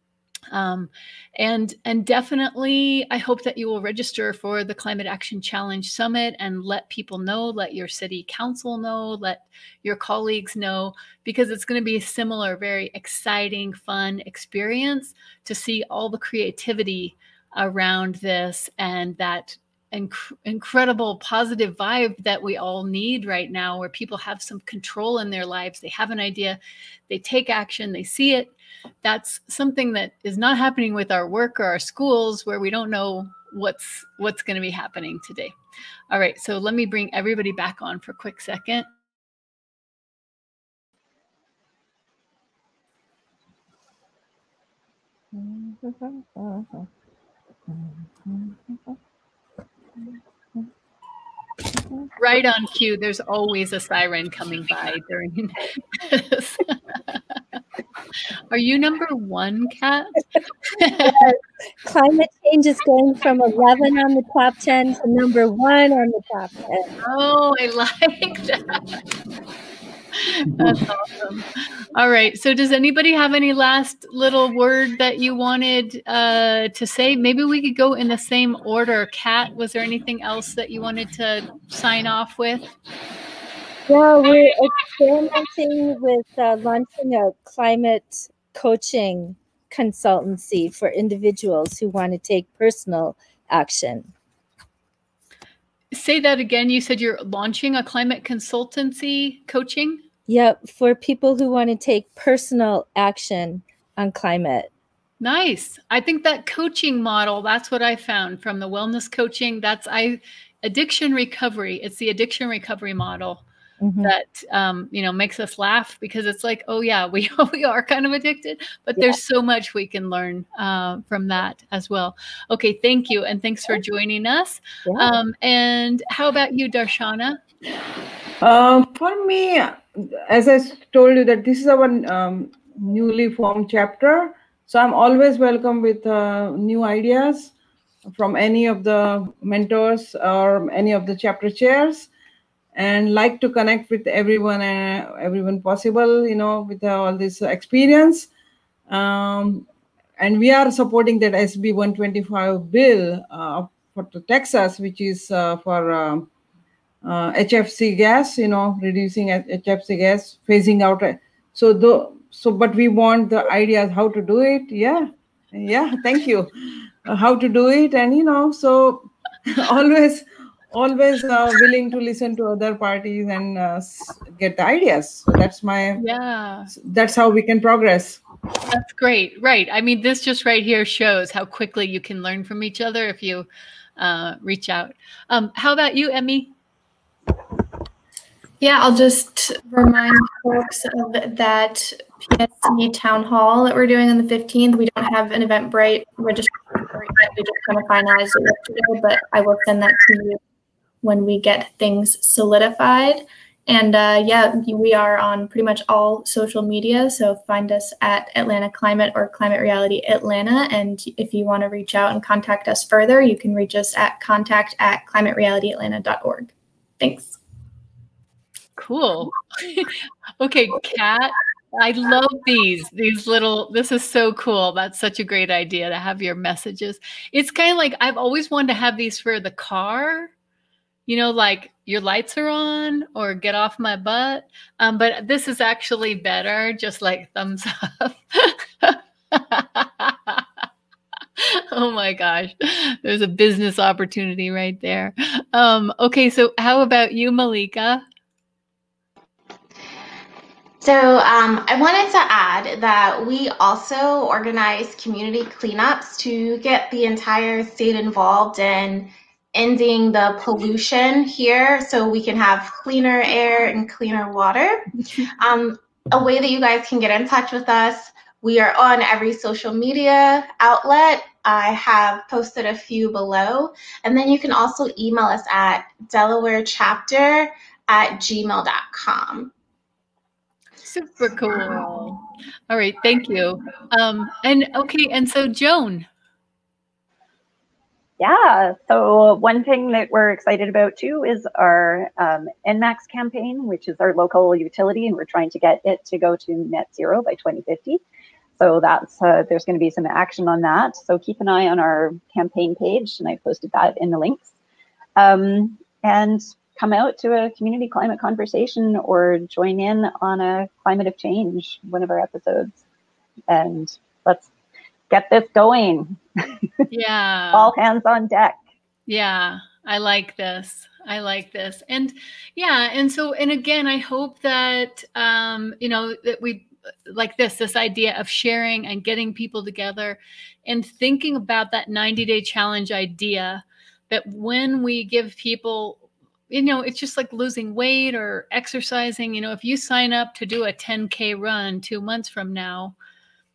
Um, and and definitely, I hope that you will register for the Climate Action Challenge Summit and let people know, let your city council know, let your colleagues know, because it's going to be a similar, very exciting, fun experience to see all the creativity around this and that inc- incredible positive vibe that we all need right now, where people have some control in their lives. They have an idea, they take action, they see it. That's something that is not happening with our work or our schools, where we don't know what's what's going to be happening today. All right, so let me bring everybody back on for a quick second. Right on cue. There's always a siren coming by during this. Are you number one, Kat? Climate change is going from 11 on the top 10 to number one on the top 10. Oh, I like that. That's awesome. All right. So, does anybody have any last little word that you wanted uh, to say? Maybe we could go in the same order. Kat, was there anything else that you wanted to sign off with? Yeah, we're experimenting with uh, launching a climate coaching consultancy for individuals who want to take personal action. Say that again. You said you're launching a climate consultancy coaching? Yep, for people who want to take personal action on climate. Nice. I think that coaching model, that's what I found from the wellness coaching. That's I addiction recovery. It's the addiction recovery model mm-hmm. that um, you know makes us laugh because it's like, oh yeah, we we are kind of addicted, but yeah. there's so much we can learn uh, from that as well. Okay, thank you, and thanks for joining us. Yeah. Um, and how about you, Darshana? Uh, for me, as I told you, that this is our um, newly formed chapter. So I'm always welcome with uh, new ideas from any of the mentors or any of the chapter chairs and like to connect with everyone uh, everyone possible you know with uh, all this experience. Um, and we are supporting that sb 125 bill uh, for texas which is uh, for hfc uh, gas you know reducing hfc gas phasing out. So though so but we want the ideas how to do it. Yeah. Yeah. Thank you. How to do it. And you know so always always uh, willing to listen to other parties and uh, get the ideas. So that's my yeah. that's how we can progress. That's great. Right. I mean this just right here shows how quickly you can learn from each other if you uh, reach out. Um, how about you emmy? Yeah i'll just remind folks of that PSC town hall that we're doing on the 15th. We don't have an Eventbrite registration yet. We just kind of finalized it yesterday, but I will send that to you when we get things solidified. And uh, yeah, we are on pretty much all social media. So find us at Atlanta Climate or Climate Reality Atlanta. And if you want to reach out and contact us further, you can reach us at contact at climaterealityatlanta.org. Thanks. Cool. okay, Kat, I love these, these little, this is so cool. That's such a great idea to have your messages. It's kind of like I've always wanted to have these for the car you know, like your lights are on or get off my butt. Um, but this is actually better, just like thumbs up. oh my gosh, there's a business opportunity right there. Um, okay, so how about you, Malika? So um, I wanted to add that we also organize community cleanups to get the entire state involved in ending the pollution here so we can have cleaner air and cleaner water. Um, a way that you guys can get in touch with us, we are on every social media outlet. I have posted a few below. And then you can also email us at delawarechapter at gmail.com. Super cool. All right, thank you. Um, and okay, and so Joan, yeah, so one thing that we're excited about too is our um, ENMAX campaign, which is our local utility, and we're trying to get it to go to net zero by 2050. So that's uh, there's going to be some action on that. So keep an eye on our campaign page, and I posted that in the links. Um, and come out to a community climate conversation or join in on a climate of change, one of our episodes, and let's get this going. Yeah. All hands on deck. Yeah. I like this. I like this. And yeah, and so and again, I hope that um, you know, that we like this this idea of sharing and getting people together and thinking about that 90 day challenge idea that when we give people you know it's just like losing weight or exercising you know if you sign up to do a 10k run 2 months from now